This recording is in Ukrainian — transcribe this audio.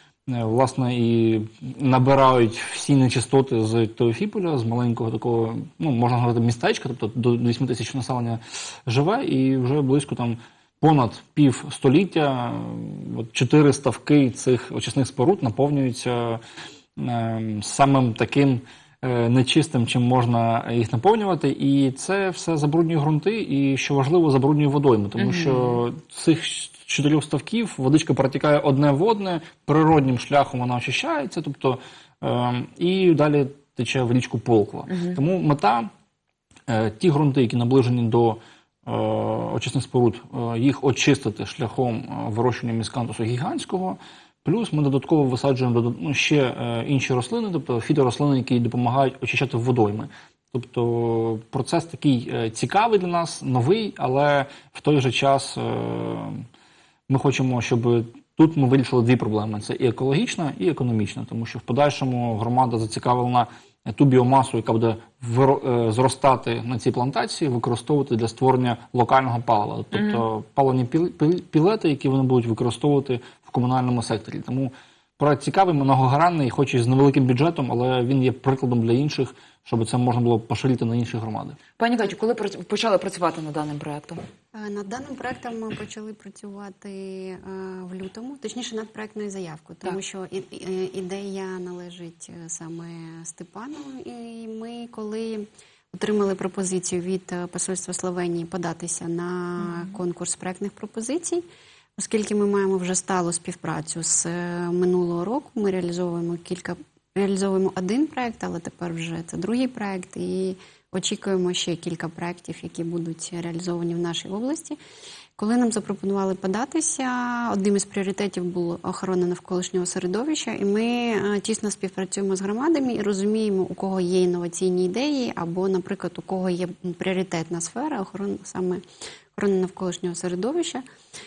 власне і набирають всі нечистоти з Теофіполя, з маленького такого, ну можна говорити, містечка, тобто до 8 тисяч населення живе, і вже близько там. Понад пів століття чотири ставки цих очисних споруд наповнюються е, самим таким нечистим, чим можна їх наповнювати, і це все забруднює ґрунти, і що важливо, забруднює водойми, тому що цих чотирьох ставків водичка протікає одне в одне, природнім шляхом вона очищається, тобто е, і далі тече в річку Полква. Тому мета е, ті ґрунти, які наближені до е, очисних споруд, е, їх очистити шляхом е, вирощування міскантусу гігантського. Плюс ми додатково висаджуємо ну, ще е, інші рослини, тобто фіторослини, які допомагають очищати водойми. Тобто процес такий е, цікавий для нас, новий, але в той же час е, ми хочемо, щоб тут ми вирішили дві проблеми: це і екологічна, і економічна, тому що в подальшому громада зацікавлена ту біомасу, яка буде зростати на цій плантації, використовувати для створення локального палива, тобто піл- пілети, які вони будуть використовувати в комунальному секторі. Тому проект цікавий, многогранний, хоч і з невеликим бюджетом, але він є прикладом для інших, щоб це можна було поширити на інші громади. Пані Катю, коли почали працювати над даним проектом? Е, Над даним проектом ми почали працювати е, в лютому, точніше над проектною заявкою, тому Так. що і- ідея належить е, саме Степану. І ми, коли отримали пропозицію від е, посольства Словенії податися на конкурс проектних пропозицій, оскільки ми маємо вже сталу співпрацю з е, минулого року, ми реалізовуємо кілька реалізовуємо один проект, але тепер вже це другий проект, і очікуємо ще кілька проєктів, які будуть реалізовані в нашій області. Коли нам запропонували податися, одним із пріоритетів була охорона навколишнього середовища, і ми е, тісно співпрацюємо з громадами і розуміємо, у кого є інноваційні ідеї, або, наприклад, у кого є пріоритетна сфера охорони саме охорони навколишнього середовища.